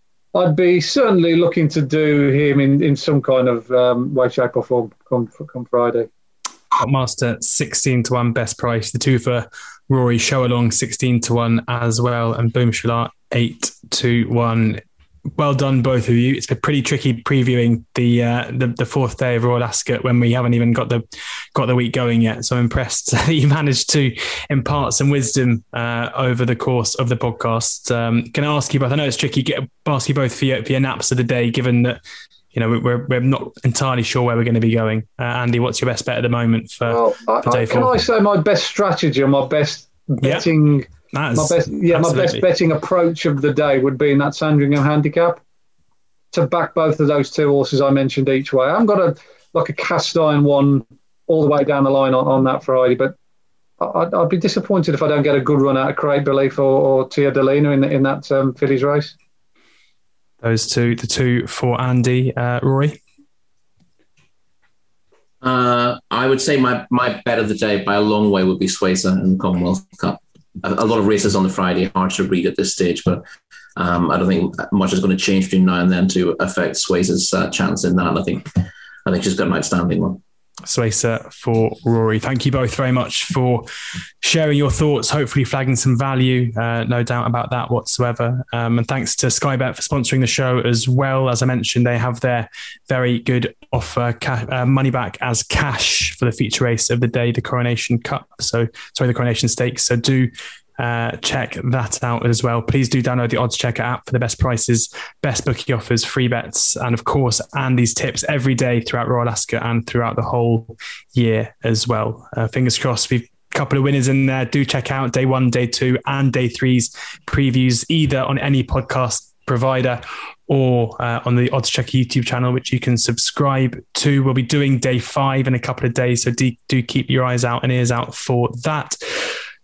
I'd be certainly looking to do him in, in some kind of um, way, shape, or form come come Friday. Master sixteen to one best price. The two for Rory Show Along sixteen to one as well, and Boomshalaa eight to one well done, both of you. It's been pretty tricky previewing the, uh, the the, fourth day of Royal Ascot when we haven't even got the got the week going yet. So I'm impressed that you managed to impart some wisdom uh, over the course of the podcast. Um, can I ask you both? I know it's tricky. Get ask you both for your, for your naps of the day, given that you know we're we're not entirely sure where we're going to be going. Uh, Andy, what's your best bet at the moment for, well, for day I, four? Can I say my best strategy or my best betting? My best, yeah, absolutely. my best betting approach of the day would be in that Sandringham handicap to back both of those two horses I mentioned each way. I haven't got a like a cast iron one all the way down the line on, on that Friday, but I'd, I'd, be disappointed if I don't get a good run out of Create Belief or, or Tia Delina in, in that um, fillies race. Those two, the two for Andy, uh, Rory. Uh, I would say my, my bet of the day by a long way would be Suesa in the Commonwealth Cup a, lot of races on the Friday, hard to read at this stage, but um, I don't think much is going to change between now and then to affect Suesa's uh, chance in that. I think I think she's got an outstanding one. Suesa for Rory. Thank you both very much for sharing your thoughts, hopefully flagging some value. Uh, no doubt about that whatsoever. Um, and thanks to Sky Bet for sponsoring the show as well. As I mentioned, they have their very good offer, ca- uh, money back as cash for the feature race of the day, the Coronation Cup. So, sorry, the Coronation Stakes. So do uh, check that out as well. Please do download the oddschecker app for the best prices, best bookie offers, free bets, and of course, and these tips every day throughout Royal Ascot and throughout the whole year as well. Uh, fingers crossed. We've a couple of winners in there. Do check out day one, day two, and day three's previews either on any podcast provider or uh, on the oddschecker YouTube channel, which you can subscribe to. We'll be doing day five in a couple of days, so do, do keep your eyes out and ears out for that